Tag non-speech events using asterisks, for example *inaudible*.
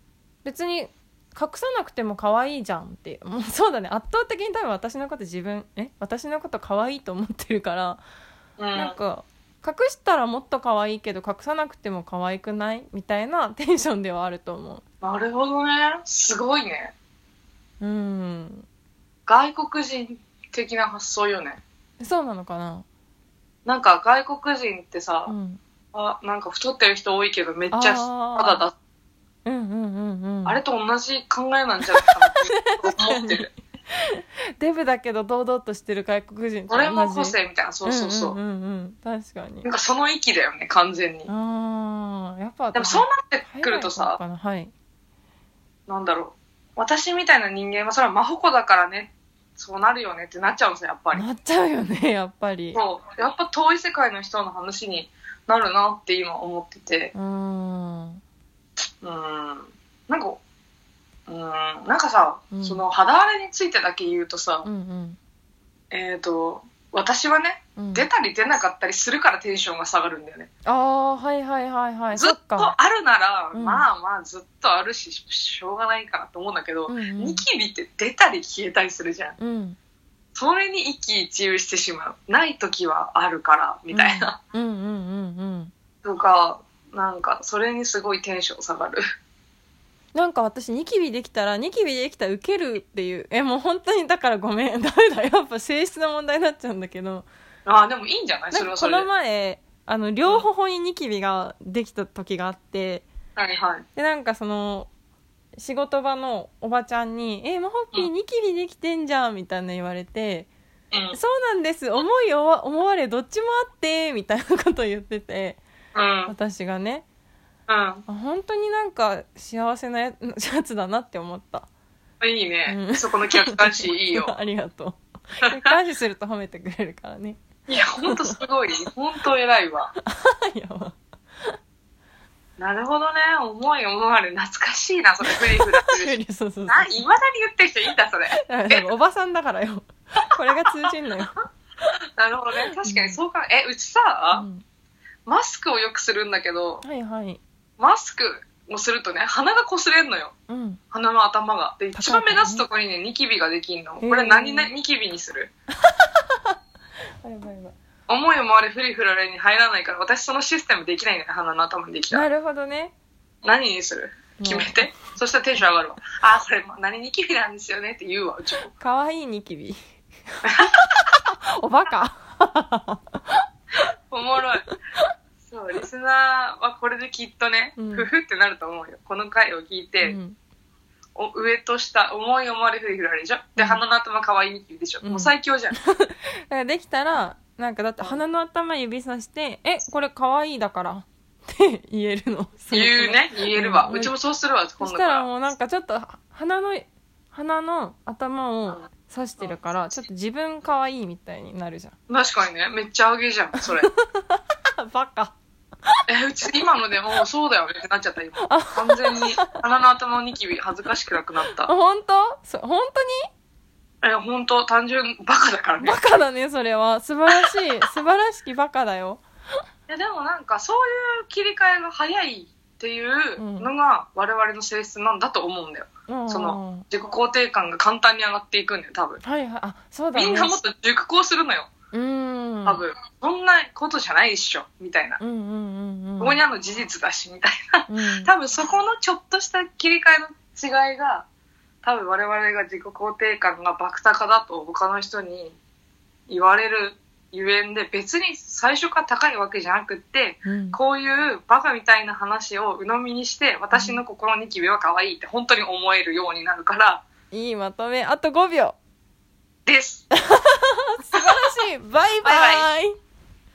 別に隠さなくても可愛いじゃんってもうそうだね圧倒的に多分私のこと自分え私のこと可愛いと思ってるからうん。なんか隠したらもっと可愛いけど隠さなくても可愛くないみたいなテンションではあると思なるほどね。すごいね。ううん外国人的な発想よね。そうなのかななんか外国人ってさ、うんあ、なんか太ってる人多いけどめっちゃ肌だうんうんうんうんあれと同じ考えなんじゃないかなって思って *laughs* る。デブだけど堂々としてる外国人と俺も個性みたいな、そうそうそう。んうんうんうん確かになんかその域だよね、完全に。であーやっぱもそうなってくる海外の方とさ、かなはいなんだろう。私みたいな人間はそれは真帆子だからね、そうなるよねってなっちゃうんですよ、やっぱり。なっちゃうよね *laughs* やっぱりそう。やっぱ遠い世界の人の話になるなって今思ってて。うんうんうん。なんか、うん、なんかさ、うんその肌荒れについてだけ言うとさ、うんえっ、と、私はね、うん出たり出なかったりするからテンションが下がるんだよね。ああーはいはいはいはいずっそかとあるなら、うんまあまあずっとあるし、しょうがないかなと思うんだけど、うんうんニキビって出たり消えたりするじゃん。うんそれに一喜一憂してしまう。ない時はあるから、みたいな。うんうんうんうんとか、なんか、それにすごいテンション下がる。 *laughs* なんか私ニキビできたらニキビできたらウケるっていうえもう本当にだからごめんダメだやっぱ性質の問題になっちゃうんだけどああ、でもいいんじゃないなそんれかはこそれので。前あの両頬にニキビができた時があってはいはい。でなんかその仕事場のおばちゃんに「えマホッピーうニキビできてんじゃん」みたいな言われて「うそうなんです思いをわ思われどっちもあって」みたいなことを言っててん。うん。私がねうん。あ本当になんか幸せなややつだ *laughs* なって思った。いいね。うんそこの客観視いい *laughs* よ。ありがと *laughs* う。感謝すると褒めてくれるからね。 *laughs* いや、ほんとすごい。ほんと偉いわ。いやまあなるほどね。思い思われ。懐かしいな、それ。フリフラす *laughs* るし。そうそうそう。な、いまだに言ってる人いいんだ、それ。だからおばさんだからよ。 *laughs* *laughs* これが通じんのよ。なるほどね。確かにそうか。え、うちうさ、んマスクをよくするんだけど、はいはいマスクをするとね、鼻が擦れんのよ。うん鼻の頭が。で、高い一番目立つとこにね、ニキビができんの。へーこれ何な、ニキビにするあやばいやばい思いもあれフリフラれに入らないから、私そのシステムできないね、鼻の頭にできたなら。るほどね何にする決めて。そしたらテンション上がるわ。あー、これ何ニキビなんですよねって言うわ、うちも。かわいいニキ *laughs* ビおバカおもろい。そう、リスナーはこれできっとね、うんふふってなると思うよ。この回を聞いうて、んお上と下、思い思われフリフラれでしょで、うん鼻の頭可愛いニキビでしょ、うんもう最強 *laughs* じゃん。だからできたらなんかだって鼻の頭指さして「えこれかわいいだから」って言えるの言うね、言えるわ。うんうちもそうするわ、そ今し度たからら。もうなんかちょっと鼻の鼻の頭を刺してるからちょっと自分かわいいみたいになるじゃん確かにね、めっちゃ上げじゃん、*laughs* それ。バカえ、うち今のでもうそうだよねってなっちゃった、今。完全に鼻の頭のニキビ恥ずかしくなくなっあた。本当そ本当にえ、ほんと、単純、バカだからねバ。カだねそれは素晴らしい素晴らしきバカだよいや、でもなんか、そういう切り替えが早いっていうのが、我々の性質なんだと思うんだよ。うんその自己肯定感が簡単に上がっていくんだよ、多分。はいはいあそうだねみんなもっと熟考するのよ、うん多分。そんなことじゃないっしょ、みたいな。うんうんうんうんここにあるの事実だし、みたいうんな。多分そこのちょっとした切り替えの違いが、多分我々が自己肯定感が爆高だと他の人に言われるゆえんで、別に最初から高いわけじゃなくって、うんこういうバカみたいな話を鵜呑みにして、私の心のニキビは可愛いって本当に思えるようになるから、いいまとめあと5秒で素す。晴らしいバイバイバ